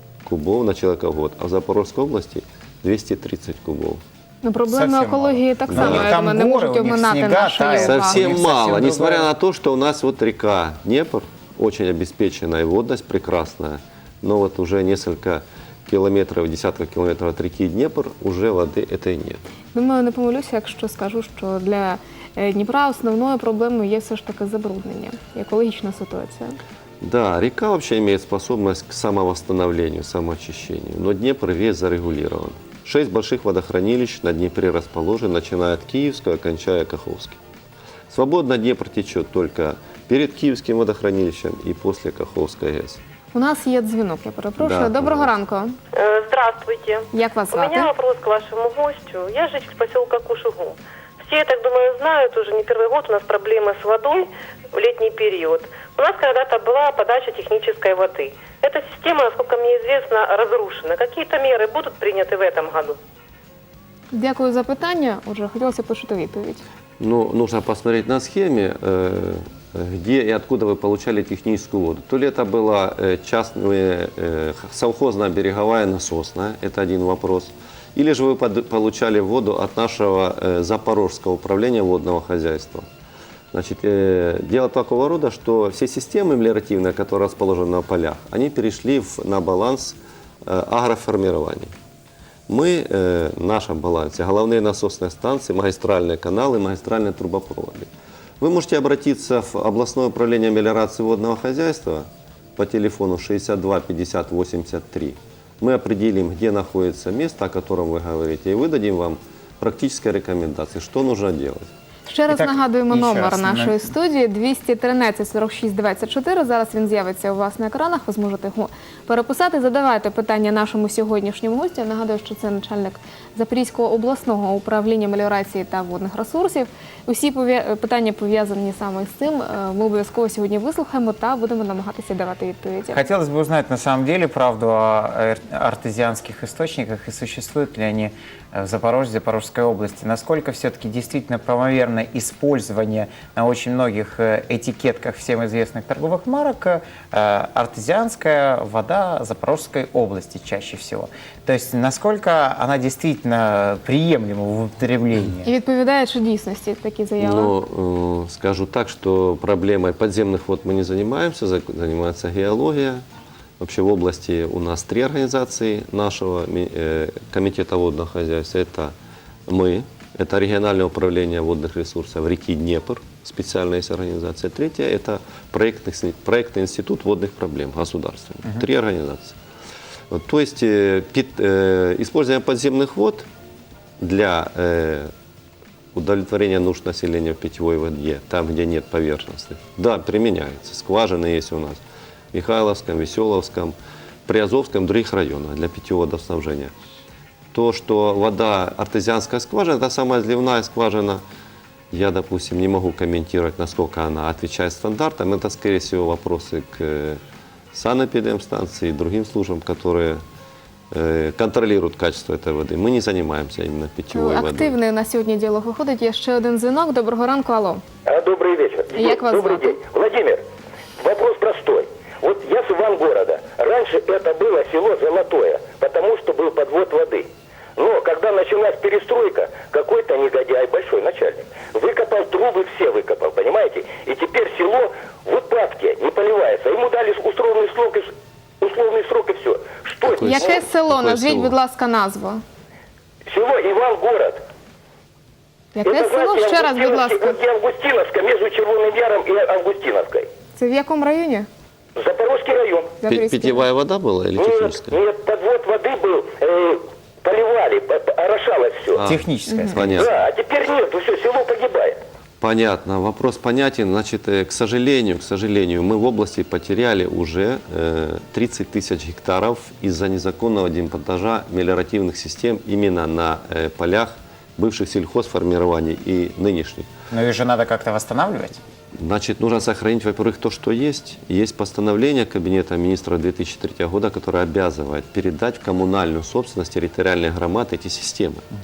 кубов на человека в год, а в Запорожской области 230 кубов. Но проблема совсем экологии мало. так да. само, ну, я не горы, можете оминати нашу Совсем мало, совсем несмотря другая. на то, что у нас вот река Днепр, очень обеспеченная водность, прекрасная. Но вот уже несколько кілометрів, десятків кілометрів від ріки Дніпр, уже води этой нет. Думаю, не помилюся, якщо скажу, що для Дніпра основною проблемою є все ж таки забруднення, екологічна ситуація. Да, река вообще имеет способность к самовосстановлению, самоочищению, но Днепр весь зарегулирован. Шесть больших водохранилищ на Днепре расположены, начиная от Киевского, кончая Каховским. Свободно Днепр течет только перед Киевским водохранилищем и после Каховской ГЭС. У нас есть звонок, я перепрошую. Да, Доброго ранку. Э, здравствуйте. Як вас У меня вопрос к вашему гостю. Я житель поселка Кушугу. Все, я так думаю, знают, уже не первый год у нас проблемы с водой в летний период. У нас когда-то была подача технической воды. Эта система, насколько мне известно, разрушена. Какие-то меры будут приняты в этом году? Дякую за питання. Отже, хотілося почути ответить. Ну, нужно посмотреть на схеме. Э, где и откуда вы получали техническую воду. То ли это была э, частная, э, совхозная береговая насосная, это один вопрос. Или же вы получали воду от нашего э, Запорожского управления водного хозяйства. Значит, э, дело такого рода, что все системы мелиоративные, которые расположены на полях, они перешли на баланс э, агроформирования. Ми, е, наша балансия, головные насосные станції магістральні канали, магистральные трубопроводи. Ви можете обратиться в областное управління мелиорации водного господарства по телефону 62 50 83. Ми определим, где знаходиться место, о котором ви говорите, і выдадим вам практические рекомендації, що нужно делать. Ще раз так, нагадуємо номер раз, нашої студії 213 46 24. Зараз він з'явиться у вас на екранах. Ви зможете його переписати. Задавайте питання нашому сьогоднішньому гостю. Я нагадую, що це начальник Запорізького обласного управління меліорації та водних ресурсів. Усі питання пов'язані саме з цим. Е, ми обов'язково сьогодні вислухаємо та будемо намагатися давати відповіді. Хотілося б узнати на самом деле правду о артезіанських істочниках і существують ли вони е, в Запорожье, Запорожской области. Насколько все-таки действительно правомерно использование на очень многих е, этикетках всем известных торговых марок артезианская вода города Запорожской области чаще всего. То есть насколько она действительно приемлема в употреблении? И відповідає, що дійсності такі заяви? Ну, скажу так, что проблемой подземных вод мы не занимаемся, занимается геология. Вообще в области у нас три организации нашего комитета водного хозяйства. Это мы, это региональное управление водных ресурсов реки Днепр, специальная есть организация. Третья – это проектный, проектный институт водных проблем государственный. Три организации. Вот, То есть э, пит- э, использование подземных вод для э, удовлетворения нужд населения в питьевой воде, там, где нет поверхности. Да, применяется. Скважины есть у нас в Михайловском, Веселовском, Приазовском, других районах для питьевого водоснабжения то, что вода артезианская скважина, та самая сливная скважина, я, допустим, не могу комментировать, насколько она отвечает стандартам. Это, скорее всего, вопросы к э, санэпидемстанции и другим службам, которые э, контролируют качество этой воды. Мы не займаємося іменно питьовою ну, водой. Активний на сегодня діалог виходить. Є ще один дзвінок. Доброго ранку, алло. А, добрый вечер. Як вас Добрий звати? день. Владимир, вопрос простой. Вот я с Ивангорода. Раньше это было село Золотое, потому что был подвод воды. Но когда началась перестройка, какой-то негодяй, большой начальник, выкопал трубы, все выкопал, понимаете? И теперь село в упадке, не поливается. Ему дали условний срок, условний срок и все. Что Какое Яке село? село? Назвіть, будь ласка, назву. Село Ивангород. Яке Это, село? знаете, Ще раз, будь ласка. Августиновки- Августиновка между Червоным Яром и Августиновкой. Це в каком районе? Запорожский район. Питьевая вода была или техническая? нет, все. А. Техническая. Понятно. Да, а теперь нет, все, село погибает. Понятно, вопрос понятен. Значит, э, к сожалению, к сожалению, мы в области потеряли уже э, 30 тысяч гектаров из-за незаконного демонтажа мелиоративных систем именно на э, полях бывших сельхозформирований и нынешних. Но их же надо как-то восстанавливать. Значит, нужно сохранить, во-первых, то, что есть. Есть постановление Кабинета министра 2003 года, которое обязывает передать в коммунальную собственность территориальных громад эти системы.